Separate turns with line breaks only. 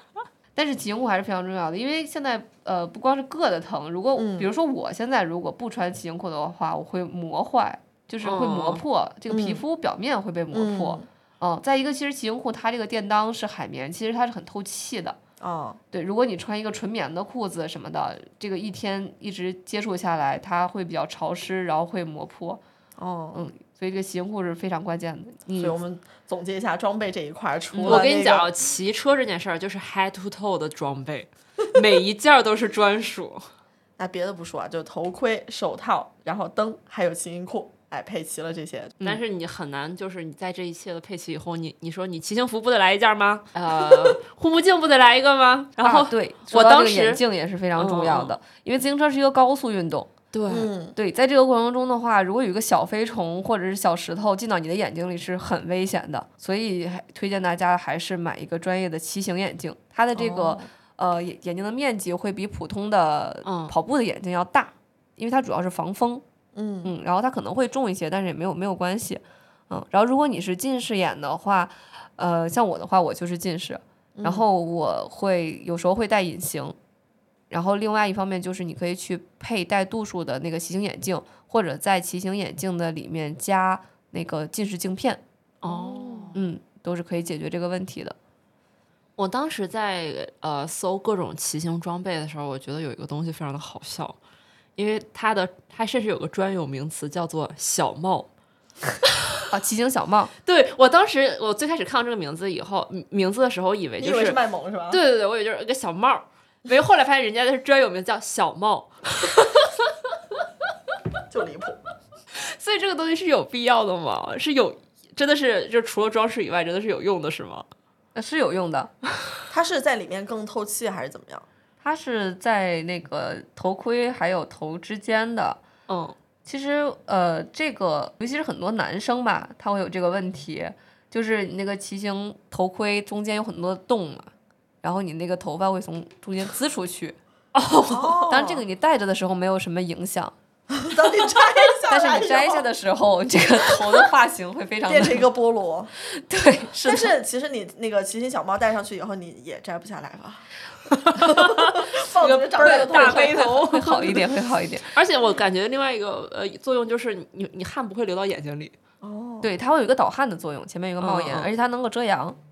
但是骑行裤还是非常重要的，因为现在呃不光是硌得疼，如果、
嗯
比如说我现在如果不穿骑行裤的话，我会磨坏，就是会磨
哦
破、这个皮
嗯
肤表面会被磨破。嗯、再一个，其实骑行裤它这个垫裆是海绵，其实它是很透气的。
哦，
对，如果你穿一个纯棉的裤子什么的，这个一天一直接触下来，它会比较潮湿，然后会磨破，
哦，
所以这个骑行裤是非常关键的。你
所以我们总结一下装备这一块儿，
嗯
除了、
我跟你讲啊，，骑车这件事儿就是 head to toe 的装备，每一件儿都是专属。
那别的不说啊，就头盔、手套，然后灯，还有骑行裤，哎，配齐了这些。
但是你很难，就是你在这一切的配齐以后，你你说你骑行服不得来一件儿吗？ 呃，护目镜不得来一个吗？然后、
啊对，
我
说到这
当
个眼
时
镜也是非常重要
嗯嗯
的，因为自行车是一个高速运动。
对
嗯，
对，在这个过程中的话，如果有一个小飞虫或者是小石头进到你的眼睛里是很危险的，所以还推荐大家还是买一个专业的骑行眼镜，它的这个、
哦
呃眼眼睛的面积会比普通的
嗯
跑步的眼镜要大，因为它主要是防风。
嗯
嗯，然后它可能会重一些，但是也没有没有关系。嗯，然后如果你是近视眼的话，呃，像我的话，我就是近视，然后我会有时候会戴隐形，然后另外一方面就是你可以去配带度数的那个骑行眼镜，或者在骑行眼镜的里面加那个近视镜片，
哦，
嗯，都是可以解决这个问题的。
我当时在呃搜各种骑行装备的时候，我觉得有一个东西非常的好笑，因为它的它甚至有个专有名词叫做小帽。
啊，骑行小帽，
对我当时我最开始看到这个名字以后，嗯名字的时候以为
你
就
以为是卖萌是吧？，
对对对，我以为就是一个小帽儿，没后来发现人家的专有名叫小帽，
就离谱。
所以这个东西是有必要的吗？是有，真的是就除了装饰以外，真的是有用的，是吗？
呃是有用的。
它是在里面更透气还是怎么样？
它是在那个头盔还有头之间的，
嗯，
其实呃，这个尤其是很多男生吧，他会有这个问题，就是你那个骑行头盔中间有很多洞嘛，然后你那个头发会从中间滋出去。
哦，
当然，这个你戴着的时候没有什么影响，
当你摘下来，
但是你摘下的时候，这个头的发型会非常
变
的
成一个菠萝。
对，是
但
的。
是其实你那个骑行小猫戴上去以后，你也摘不下来吧？放着长
倍
在
儿
个
大
头上
背头
会好一点，会好一点。
而且我感觉另外一个呃作用就是你你你汗不会流到眼睛里，
哦，
对，它会有一个导汗的作用，前面有一个帽檐，
嗯嗯
而且它能够遮阳。